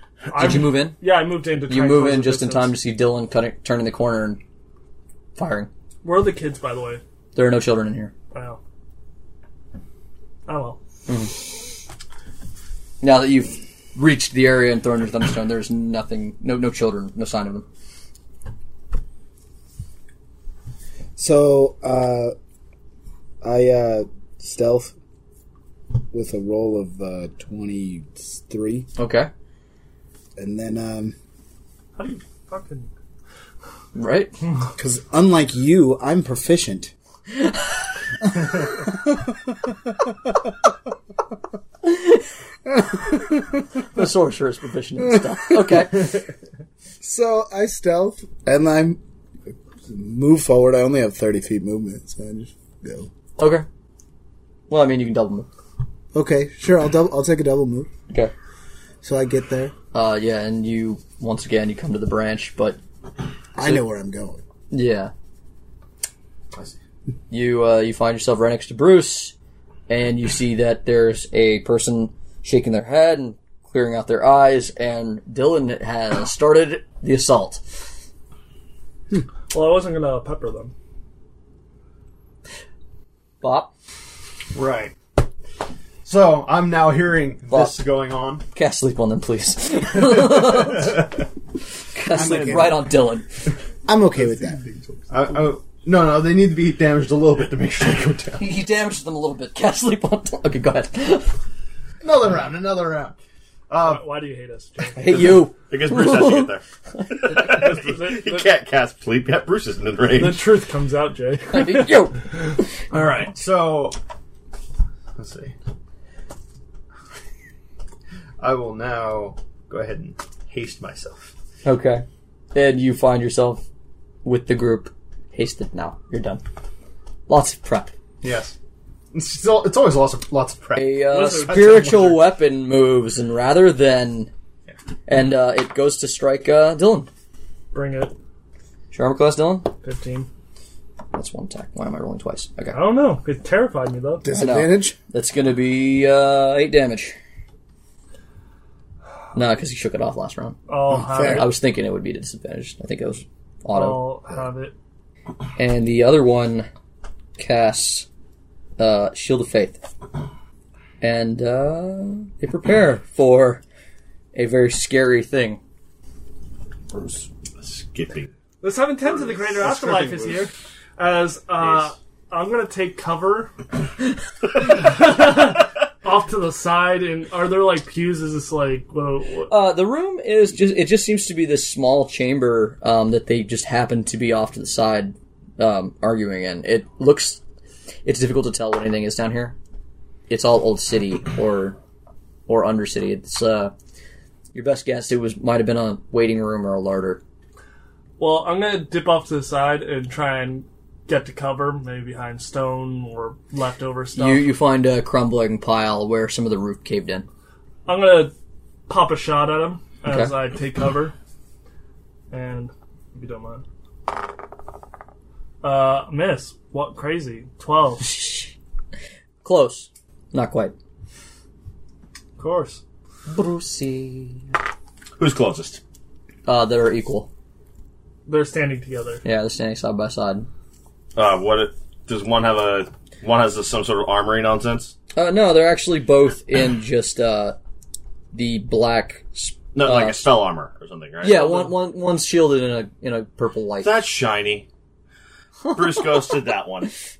I'm- you move in? Yeah, I moved in to You try and move close in the just in distance. time to see Dylan cutting, turning the corner and firing. Where are the kids, by the way? There are no children in here. Wow. Oh well. Now that you've reached the area and thrown your thunderstone, there's nothing, no, no children, no sign of them. So, uh, I, uh, stealth with a roll of, uh, 23. Okay, And then, um, How do you fucking? right? cause unlike you, I'm proficient. the sorcerer's proficient and stuff. Okay, So I stealth and I move forward. I only have 30 feet movement, so I just go. okay. Well, I mean, you can double move. Okay, sure, I'll double, I'll take a double move. Okay. So I get there. Uh, yeah, and you once again you come to the branch, but I know where I'm going. yeah, you uh, you find yourself right next to Bruce, and you see that there's a person shaking their head and clearing out their eyes, and Dylan has started the assault. Well, I wasn't gonna pepper them. Bob, Right. So I'm now hearing this Fuck. going on. cast sleep on them, please. cast sleep okay. right on Dylan. I'm okay with that. I, I, Uh, oh, no, no, they need to be damaged a little bit to make sure they go down. You- You damaged them a little bit. Cast sleep on. Dylan. Okay, go ahead. Another round, another round. Um, Why, why do you hate us? Jay? Hey, you. Because Bruce has to get there. he can't cast sleep yet. Bruce isn't in range. The truth comes out, Jay. you. All right, so let's see. I will now go ahead and haste myself. Okay. And you find yourself with the group hasted now. You're done. Lots of prep. Yes, it's still, it's always lots of lots of prep. A uh, Wizard. spiritual weapon moves, and rather than. And uh, it goes to strike uh, Dylan. Bring it. Charm class Dylan? Fifteen. That's one attack. Why am I rolling twice? Okay. I don't know. It terrified me though. Disadvantage? That's going to be uh, 8 damage. No, because he shook it off last round. I'll have fair. it. I was thinking it would be a disadvantage. I think it was auto. I'll have it. And the other one casts uh, Shield of Faith. And uh, they prepare for a very scary thing. Skipping. The seven tens of the greater afterlife is here. As uh, I'm gonna take cover off to the side, and are there like pews? Is this like well, what- Uh, the room is just, it just seems to be this small chamber um, that they just happen to be off to the side um, arguing in. It looks, it's difficult to tell what anything is down here. It's all old city or or undercity. It's uh, your best guess. It was might have been a waiting room or a larder. well, I'm gonna dip off to the side and try and get to cover, maybe behind stone or leftover stuff. You you find a crumbling pile where some of the roof caved in. I'm gonna pop a shot at him as Okay. I take cover, and if you don't mind, uh, miss. What crazy twelve? Close, not quite. Of course. Brucey. Who's closest? Uh, that are equal. They're standing together. Yeah, they're standing side by side. Uh, what it, does one have a one has this, some sort of armory nonsense? Uh, no, they're actually both in just uh, the black. Sp- No, like Uh, a spell armor or something, right? yeah, one, one, one's shielded in a in a purple light. That's shiny. Bruce ghosted that one.